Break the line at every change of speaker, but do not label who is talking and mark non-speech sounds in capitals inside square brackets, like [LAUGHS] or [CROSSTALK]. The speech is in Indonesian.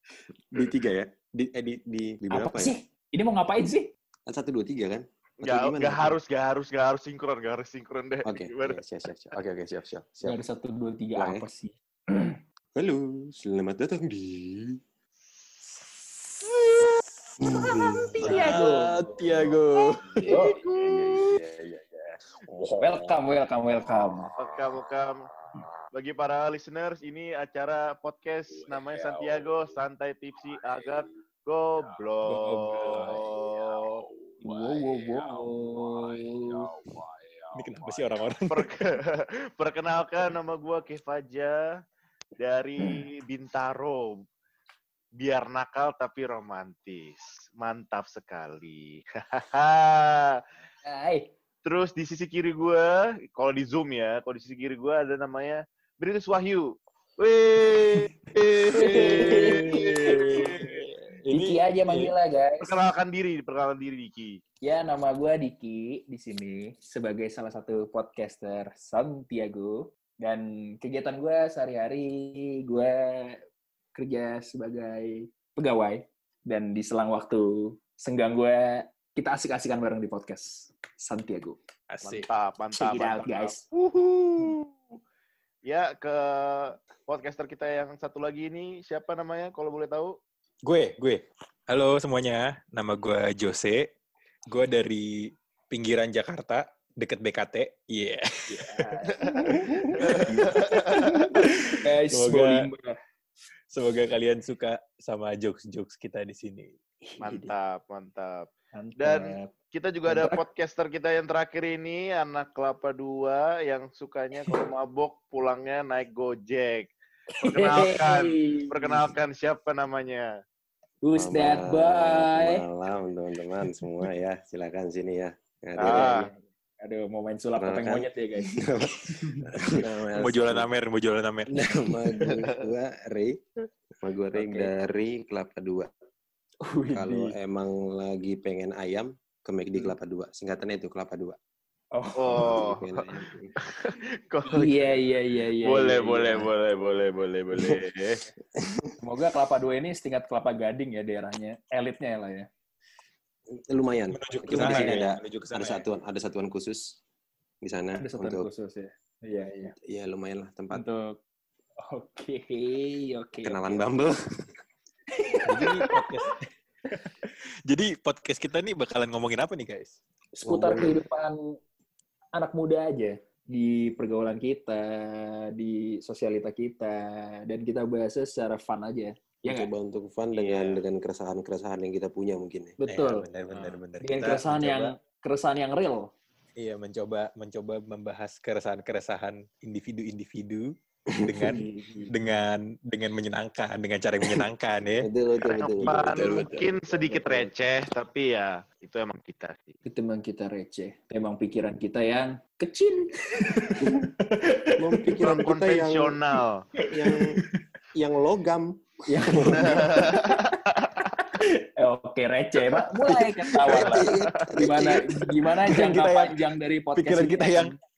Di tiga ya? Di eh, di di, di berapa
Apa
ya?
sih? Ini mau ngapain sih?
Kan satu dua tiga
[LAUGHS]
kan?
Nggak
Atau gimana?
nggak harus, nggak harus, nggak harus sinkron, nggak harus sinkron deh.
Oke,
Gimana?
oke, siap, siap, siap. Oke, oke, siap, siap, siap.
Gak ada satu dua tiga
Ulang ya.
apa
[LAUGHS]
sih?
Halo, selamat datang di
Santiago.
Santiago.
Yo,
Iya, iya, iya.
Welcome, welcome, welcome.
Welcome, welcome. Bagi para listeners, ini acara podcast namanya Santiago, Santai Tipsi Agak Goblok.
Wow, wow, wow.
oh,
Ini kenapa sih orang-orang?
Perke- [LAUGHS] Perkenalkan nama gua Kefaja dari Bintaro. Biar nakal tapi romantis. Mantap sekali. [LAUGHS] Hahaha.
Hai.
Terus di sisi kiri gua, kalau di Zoom ya, kalau di sisi kiri gua ada namanya Brilius Wahyu. Wih.
Diki aja manggilnya guys.
Perkenalkan diri, perkenalkan diri Diki.
Ya, nama gue Diki di sini sebagai salah satu podcaster Santiago. Dan kegiatan gue sehari-hari, gue kerja sebagai pegawai. Dan di selang waktu senggang gue, kita asik-asikan bareng di podcast Santiago.
Asik.
Mantap, mantap,
Check it out,
mantap.
guys.
Wuhu. Ya, ke podcaster kita yang satu lagi ini, siapa namanya kalau boleh tahu?
Gue, gue. Halo semuanya, nama gue Jose. Gue dari pinggiran Jakarta, deket BKT. Iya.
Ya,
[LAUGHS]
guys,
Semoga- [LAUGHS] Semoga kalian suka sama jokes-jokes kita di sini.
Mantap, mantap. Dan-
Dan
Kita juga ada
Mantap.
podcaster kita yang terakhir ini, anak kelapa dua yang sukanya kalau mabok pulangnya naik gojek. Perkenalkan, perkenalkan siapa namanya?
Who's that
Selamat
boy?
Malam, teman-teman semua ya. Silakan sini ya.
Ah.
Aduh, mau main sulap topeng
Perkenalkan.
monyet ya, guys.
ya.
[LAUGHS]
Mau jualan amer, mau jualan amer.
Nama gue Nah, Ray. Nama gue Ray
Oke.
dari Kelapa Dua.
Widih.
Kalau emang lagi pengen ayam, ke
Hmm.
McD Kelapa Dua. Singkatannya itu Kelapa Dua.
Oh, [LAUGHS]
Pengen ayam.
kok-
Iya, iya, iya, iya.
boleh,
iya,
boleh,
iya.
boleh, boleh, boleh, boleh,
Semoga Kelapa Dua ini setingkat Kelapa Gading ya daerahnya, elitnya ya lah ya.
Lumayan.
Menuju
Kita di
ke sana
sini
ya,
ada
menuju ke sana
ada
ya.
satuan, ada satuan khusus di
Eh,
sana
Ada satuan
untuk
khusus ya. Iya, iya.
ya lumayan lah tempat
Untuk Oke, oke.
Iya,
kenalan
oke.
Bumble.
Jadi podcast. [LAUGHS] Jadi podcast kita nih bakalan ngomongin apa nih guys?
Seputar kehidupan anak muda aja di pergaulan kita, di sosialita kita, dan kita bahasnya secara fun aja. Ya
Iya,
nggak?
Coba untuk fun dengan dengan keresahan-keresahan yang kita punya mungkin ya.
Betul.
Iya, benar, benar, benar.
Dengan
Kita
keresahan yang
mencoba-
keresahan yang real.
Iya, mencoba mencoba membahas keresahan-keresahan individu-individu [LAUGHS] dengan dengan dengan menyenangkan dengan [LAUGHS] cara yang menyenangkan ya
[LAUGHS] Betul, betul, betul. betul,
Relevan,
betul, betul.
mungkin
Betul,
sedikit
betul.
receh, tapi ya itu emang kita sih.
Itu memang kita receh. Memang pikiran kita yang kecil.
Mempikiran
Kurang
kita yang
konvensional.
yang yang
[LAUGHS]
logam. Yang
Eh, Oke, receh, Pak. Mulai
Iya.
ketawa lah. Gimana [LAUGHS] gimana
Pikiran
jangka
kita yang-
panjang dari podcast
pikiran
ini?
kita yang